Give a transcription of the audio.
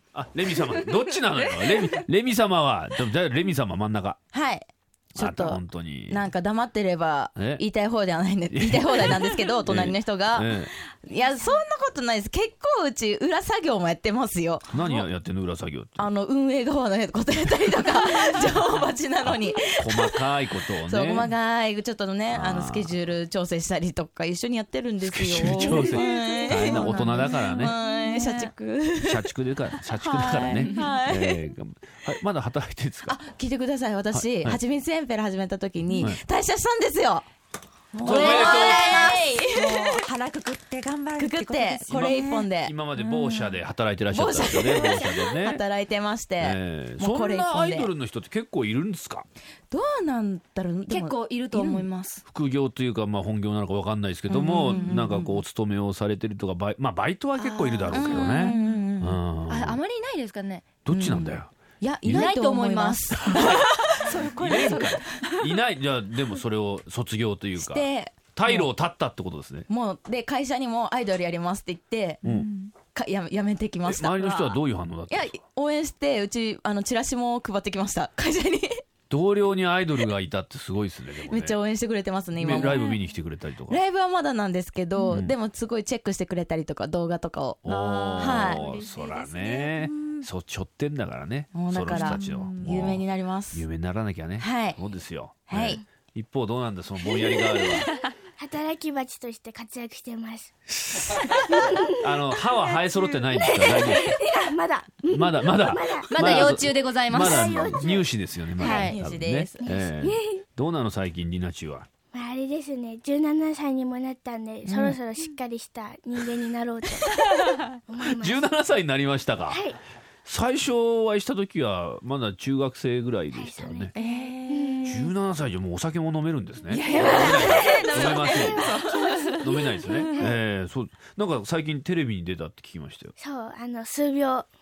あレミ様どっちなのよレ ミレミ様はでもだレミ様真ん中はい。ちょっあんたと本、当になんか黙ってれば、え言いたい方ではないんで、言いたい放題なんです けど、隣の人が。えいや、そんなことないです。結構うち、裏作業もやってますよ。え何ややってんの裏作業ってあ の、運営側のことやった りとか、女王蜂なのに。細かいことをねそう、細かい、ちょっとね、ああの、ースケジュール調整したりとか、一緒にやってるんですよ。スケジュール調整はい大変な大人だからねはい、社畜。社畜でから社畜だからね、はいはいええがはいまだ働いてるんですかあ、聞いてください。はい私、はいはちみつエンペラ始めた時にはい、退社したんですよ。おめでとうもう腹くくって頑張るくっくってことでてす、よこれ一本で今まで某社で働いてらっしゃったんですよね、某社でね。働いてまして。ええもうそこんれ一なア本イでドルの人って結構いるんですかどうなんだろうでも結構いると思います。副業というか、まあ、本業なのかわかんないですけども、なんかこうお勤めをされてるとかバイ,、まあ、バイトは結構いるだろうけどね、うんああまりいないですかね。どっちなんだよ、いやいないと思いますいないんかいいないじゃあでもそれを卒業というかで退路を断ったってことですねもうで会社にもアイドルやりますって言って、うんかややめてきえました周りの人はどういう反応だっいたんやですか応援してうちあのチラシも配ってきました 会社に同僚にアイドルがいたってすごいですねでもねめっちゃ応援してくれてますね今ねもライブ見に来てくれたりとかライブはまだなんですけど、でもすごいチェックしてくれたりとか動画とかをおーはそらね、そうちょってんだからねもうだかその人らたちを有名にななります有名にならなきゃね、はいそうですよ、はいね一方どうなんだそのぼんやりがある働き蜂として活躍してますは あの歯は生え揃ってないん ですから大丈夫でいすやまだかまだまだまだ幼虫でございます。まだ乳歯ですよねまだ、はい多分乳歯ねですえ えどうなの最近リナチュはまあ、あれですね17歳にもなったんで、そろそろしっかりした人間になろう と思います17歳になりましたか、はい最初お会いした時はまだ中学生ぐらいでしたよね、17歳じゃもうお酒も飲めるんですね飲めますよ飲めないですね、ええそうなんか最近テレビに出たって聞きましたよそうあの数秒